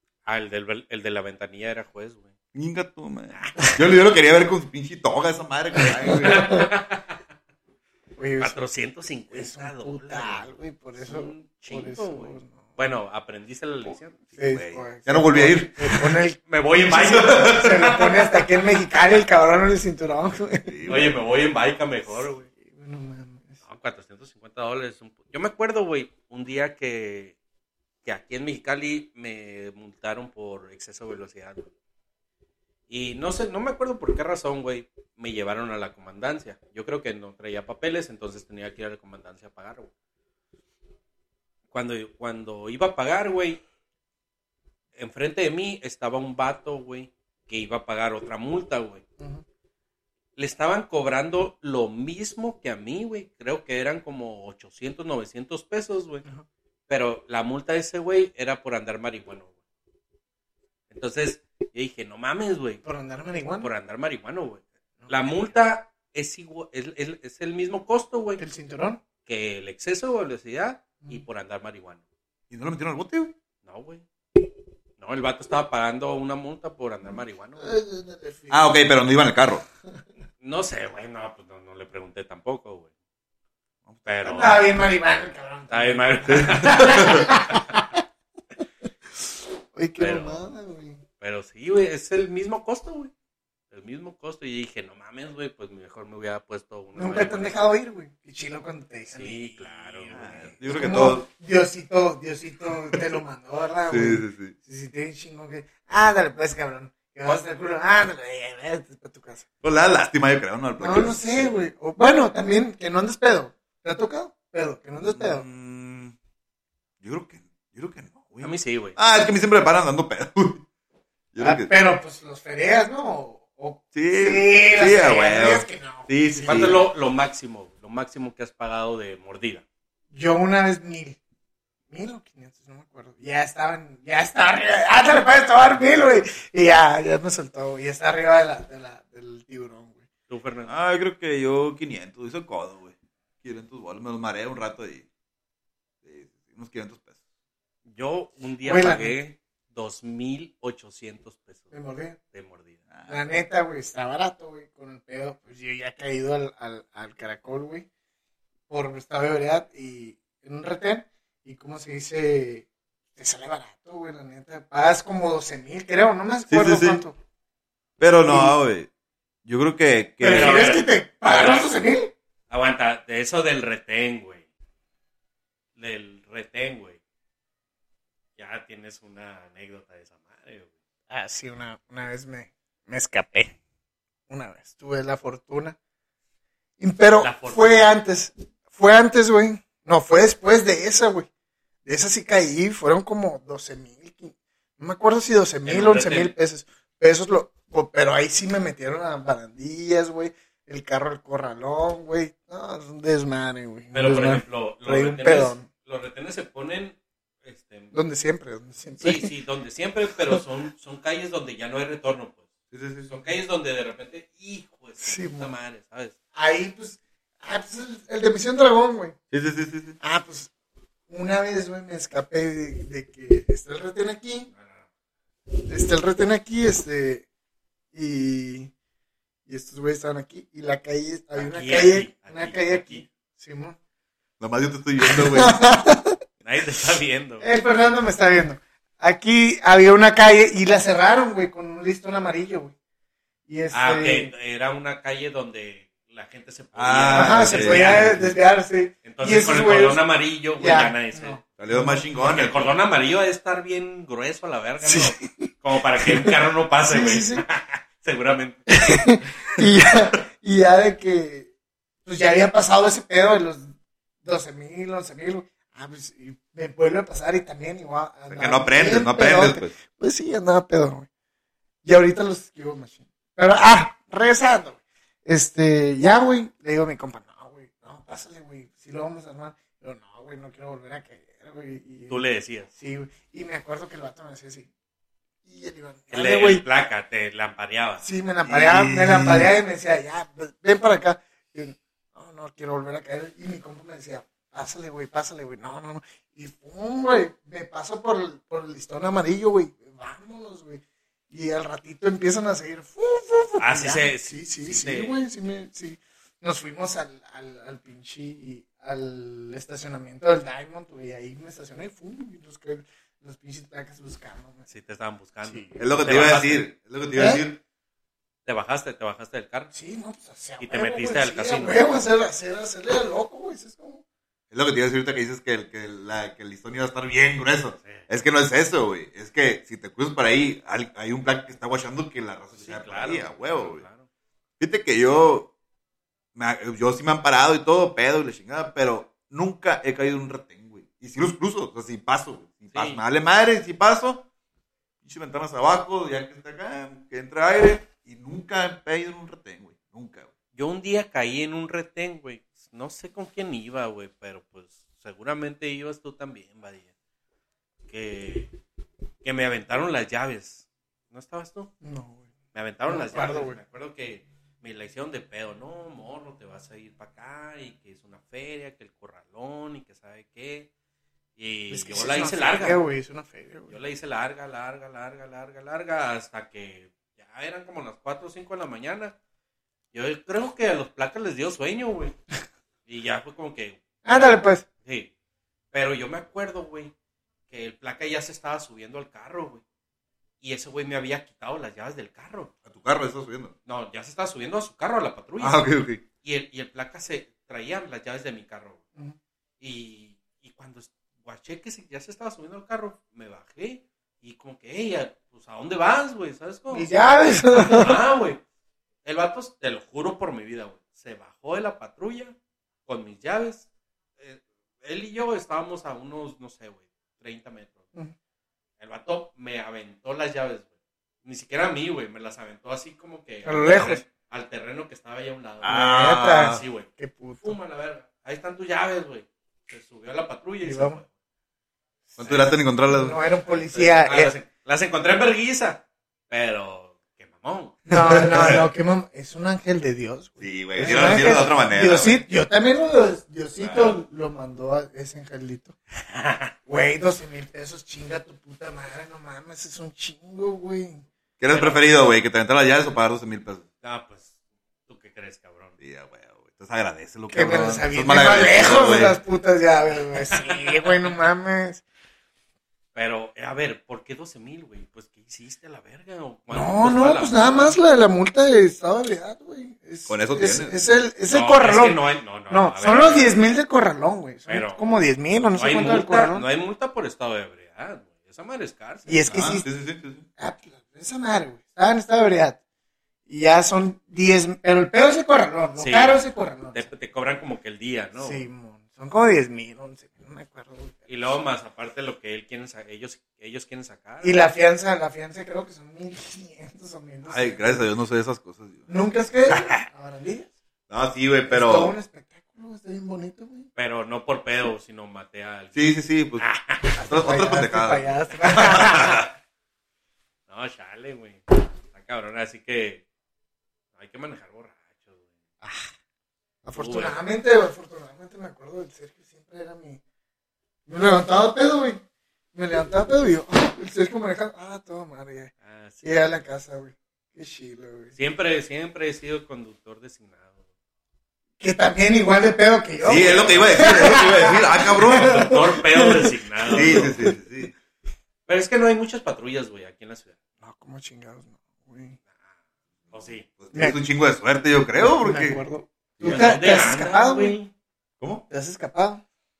Ah, el, del- el de la ventanilla era juez, güey. Chinga tu madre. Yo, yo lo quería ver con su pinche toga, esa madre que trae, güey. Güey, es- es 450 dólares. un putal, güey, por eso. Un chingo, por eso güey. no. Bueno, aprendiste la lección. Sí, Sí, güey. güey. Ya no volví a ir. Se pone el- Me voy en bike. se le pone hasta aquí en Mexicali el cabrón en el cinturón, güey. Sí, güey. Oye, me voy en bike mejor, güey. No mames. No, 450 dólares. un pu- Yo me acuerdo, güey, un día que, que aquí en Mexicali me multaron por exceso de velocidad. güey. Y no sé, no me acuerdo por qué razón, güey, me llevaron a la comandancia. Yo creo que no traía papeles, entonces tenía que ir a la comandancia a pagar, güey. Cuando, cuando iba a pagar, güey, enfrente de mí estaba un vato, güey, que iba a pagar otra multa, güey Ujú. le estaban cobrando lo mismo que a mí, güey. Creo que eran como 800, 900 pesos, güey. Ajá. Pero la multa de ese güey era por andar marihuano, güey. Entonces, yo dije, no mames, güey. Por andar marihuana. Por andar marihuano, güey. No, La güey. multa es, igual, es, es- es el mismo costo, güey, ¿El cinturón? que el exceso de velocidad y por andar marihuano. ¿Y no lo metieron al bote, güey? No, güey. No, el vato estaba pagando una multa por andar marihuano. güey. Ah, ok, pero no iba en el carro. No sé, güey, no, pues no, no le pregunté tampoco, güey. Pero... Estaba bien marihuana, el cabrón. Está bien, madre. Oye, qué Pero- mamada, güey. Pero sí, güey, es el mismo costo, güey. El mismo costo. Y dije, no mames, güey, pues mejor me hubiera puesto una. Nunca te han dejado ir, güey. Qué chilo cuando te dicen. Sí, claro, güey. Yo creo que Como todos. Diosito, Diosito te lo mandó, ¿verdad, Ah, güey? Sí, sí, sí. Si sí, tienen chingón que. Ándale, pues, cabrón. Que vas a estar culo. Ándale, eh, vete para tu casa. Pues la lástima, yo creo, ¿no? Al No, no sé, güey. O, bueno, también que no andes pedo. ¿Te ha tocado? Pedo, que no andes pedo. Mm, Yo creo que, yo creo que no, güey. A mí sí, güey. Ah, es que a mí siempre me paran dando pedo, güey. Yo Ah, creo que... pero pues los fereas, ¿no? O, o- Sí, las sí, a fereas huevo. que no. Sí, sí. ¿Cuánto es lo, lo máximo, güey? lo máximo que has pagado de mordida? Yo una vez mil. Mil o quinientos, no me acuerdo. Ya estaban, ya estaba arriba. Ándale, puedes tomar mil, güey. Y ya, ya me soltó, güey. Ya está arriba de la, de la, del tiburón, güey. Tú, Fernando. Ah, yo creo que yo 500, hizo codo, güey. 500 bolas, me los mareé un rato y... sí, unos 500 pesos. Yo un día Güey, la pagué 2.800 pesos Me mordí. de mordida. Ah, La neta, güey, está barato, güey, con el pedo. Pues yo ya he caído al, al, al caracol, güey, por esta beberidad y en un retén. Y como se dice, te sale barato, güey, la neta. Pagas como 12 mil, creo, no me acuerdo sí, sí. cuánto. Pero no, güey. Yo creo que... que- Pero Pero- ¿crees que te pagaron 12 mil? Aguanta, de eso del retén, güey. Del retén, güey. Ya tienes una anécdota de esa madre, güey. Ah, sí, una, una vez me, me escapé. Una vez. Tuve la fortuna. Y- Pero La fortuna. fue antes. Fue antes, güey. No, fue después de esa, güey. De esas sí caí, fueron como 12 mil, no me acuerdo si 12 mil, En 11 mil hotel. pesos. Pesos lo, o- pero ahí sí me metieron a barandillas, güey. El carro al corralón, güey. No, es un desmadre, güey. un Pero, por desmadre. ejemplo, los Traí Pues un retenes, pedón. los retenes se ponen... Este, Donde siempre, donde siempre. sí, sí, donde siempre, pero son, son calles donde ya no hay retorno, pues. Sí, sí, sí. Son calles donde de repente, hijo de su Sí, puta mo. madre, ¿sabes? Ahí, pues, ah, pues, el, el de Misión Dragón, güey. Sí, sí, sí, sí, sí. Ah, pues, una vez, güey, me escapé de, de que está el retén aquí, está el retén aquí, este, y, y estos güeyes estaban aquí, y la calle, hay una Aquí, calle, aquí, una aquí, calle aquí. aquí, Simón. Nomás yo te estoy viendo, güey. Nadie te está viendo. El Fernando me está viendo. Aquí había una calle y la cerraron, güey, con un listón amarillo, güey. Y este, Ah, ok, era una calle donde la gente se podía... Ah, ajá, sí, se sí, podía sí. desviar, sí. Y Entonces esos con el güeyes- cordón amarillo, güey, Ya, ya nadie se- no. Salió más chingón. Porque el cordón amarillo debe estar bien grueso a la verga, ¿no? Como para que un carro no pase, Sí, güey. sí, sí. Seguramente. Y ya, y ya de que, pues ya había pasado ese pedo de los 12 mil, 11 mil. Ah, pues y me vuelve a pasar y también ah, igual. Que no aprendes, no aprendes, pedo. pues. Pues sí, andaba pedo, güey. Y ahorita los esquivo, machine. Pero, ah, regresando, güey. Este, ya, güey, le digo a mi compa, no, güey, no, pásale, güey, si lo vamos a armar. Pero no, güey, no quiero volver a caer, güey. Y- Tú le decías. Sí, güey. Y me acuerdo que el vato me decía así. Y el Iván, El, dale, el güey. placa, te lampareabas. Sí, me lampareaba, Y- me Eh. lampareaba y me decía, ya, pues, ven para acá. Y yo, no, no, quiero volver a caer. Y mi compa me decía, pásale, güey, pásale, güey. No, no, no. Y pum, güey, me paso por el, por el listón amarillo, güey. Vámonos, güey. Y al ratito empiezan a seguir. fu, fu, fu, Ah, y sí ya. se- Sí, sí, sí sí, se- güey, sí, me- sí. Nos fuimos al, al, al pinche, y- al estacionamiento del Diamond, güey. Ahí me estacioné y fum, y los, que- los pinches placas buscando, güey. Sí, te estaban buscando. Sí. Es lo que Te te iba a bajaste. decir. Es lo que te iba a ¿Eh? decir. Te bajaste, te bajaste del carro. Sí, no, pues hacia Y te huevo, metiste güey, al sí, casino. A huevo, hacer, hacer, hacerle de loco, güey. sí, Es como... Es lo que te iba a decir ahorita que dices que el, que la- que el listón iba a estar bien grueso. Sí. Es que no es eso, güey. Es que si te cruzas por ahí, al- hay un plan que está guachando que la raza se Sí, queda por claro. ahí, a huevo, güey. claro. Fíjate que yo, me- yo sí me han parado y todo, pedo y la chingada, pero nunca he caído en un retén, güey. Y si los cruzo, o sea, si paso, güey. Si paso, me vale madre, si paso, pinche ventanas abajo, ya que está acá, que entra aire, y nunca he caído en un retén, güey. Nunca, güey. Yo un día caí en un retén, güey. No sé con quién iba, güey, pero pues seguramente ibas tú también, Badía. Que, que me aventaron las llaves. ¿No estabas tú? No, güey. Me aventaron No me las acuerdo, llaves. güey. Me acuerdo que me la hicieron de pedo. No, morro, te vas a ir para acá y que es una feria, que el corralón y que sabe qué. Y Es que yo sí la es una hice feria, larga. güey. Es una feria, Yo güey. la hice larga, larga, larga, larga, larga, hasta que ya eran como las 4 o 5 de la mañana. Yo creo que a los placas les dio sueño, güey. Y ya fue como que, Ándale, pues. sí. Pero yo me acuerdo, güey, que el placa ya se estaba subiendo al carro, güey. Y ese güey me había quitado las llaves del carro. A tu carro estás subiendo. No, ya se estaba subiendo a su carro, a la patrulla. Ah, ok, ok. y, el, y el placa se traía las llaves de mi carro. güey. Ujú. Y, y cuando es- guaché que se- ya se estaba subiendo al carro, me bajé y como que, "Ey, a- pues, ¿a dónde vas, güey? ¿Sabes cómo? Mis llaves. Ah, güey. El vato, te lo juro por mi vida, güey, se bajó de la patrulla con mis llaves. Eh, él y yo estábamos a unos, no sé, güey, 30 metros. Ujú. El vato me aventó las llaves, güey. Ni siquiera a mí, güey, me las aventó así como que... A lo lejos. Al terreno que estaba ahí a un lado. Ah. Así, güey Qué puto. fuma la verga. Ahí están tus llaves, güey. Se subió a la patrulla y, Y se vamos. fue. ¿Cuánto duraste en encontrarlas? güey? No era un policía. Ah, eh, las, en- las encontré en verguiza. Pero, qué mamón. No, no, no. Qué mam... Es un ángel de Dios, güey. Sí, güey. Es Yo un lo decía ángel- de otra manera. güey. Diosito, yo también lo, Diosito Ah. Claro. lo mandó a ese angelito. Güey, 12 mil pesos, chinga tu puta madre, no mames, es un chingo, güey. ¿Qué eres Pero- preferido, güey? ¿Que te aventara las llaves o pagar 12 mil pesos? Ah, pues, ¿tú qué crees, cabrón? Sí, ya, güey. güey. Entonces agradece lo que Que me las avienten más malagradecido, lejos de güey. las putas llaves, güey. Sí, güey, no mames. Pero, eh, a ver, ¿por qué 12 mil, güey? Pues, ¿qué hiciste a la verga? ¿O cuánto No, costó no, la- pues nada más la de la multa de estado de ebriedad, güey. Es- Con eso es, tienes. Es el, es No, el corralón. es que no, hay- no, no, no, a son ver, los 10 mil del corralón, güey. Son Pero- como 10 mil o no, No sé hay, cuánto del multa, corralón. no hay multa por estado de ebriedad, güey. Esa madre es cárcel. Y es que Ah, sí, sí, sí, sí, sí, sí. ah, pues, esa madre, güey. Estaba en estado de ebriedad. Y ya son 10 mil. Pero el pedo es el corralón, lo Sí. caro es el corralón. Te, te cobran como que el día, ¿no? Sí, mon, son como 10 mil, 11 mil, no me acuerdo. güey. Y luego más, aparte lo que él quieren sa- ellos, ellos quieren sacar. Y la fianza, la fianza creo que son 1500 o 1200. Ay, gracias a Dios no sé de esas cosas. yo. ¿Nunca has creído? Ahora digas. No, sí, güey, Es todo un pero. espectáculo, está bien bonito, güey. Pero no por pedo, sino mate a alguien. Sí, sí, sí. Pues, otras otras pendejadas. Payaso, payaso. No, chale, güey. Está cabrón, así que hay que manejar borracho, güey. afortunadamente, afortunadamente me acuerdo del Sergio, siempre era mi. Me levantaba pedo, güey. Me levantaba pedo y yo, ah, el Sergio manejaba, ah, todo madre. ya. Ah, sí. Y llegué a la casa, güey. Qué chilo, güey. Siempre, siempre he sido conductor designado. Que también igual de pedo que yo. Sí, eh. es lo que iba a decir, es lo que iba a decir. Ah, cabrón. Conductor pedo designado. Sí, ¿no? sí, sí. sí, sí. Pero es que no hay muchas patrullas, güey, aquí en la ciudad. No, como chingados, no, güey. O sí. Pues tienes un chingo de suerte, yo creo, Me porque. acuerdo. ¿Tú ¿Dónde te, te has andas, escapado, güey? ¿Cómo? ¿Te has escapado?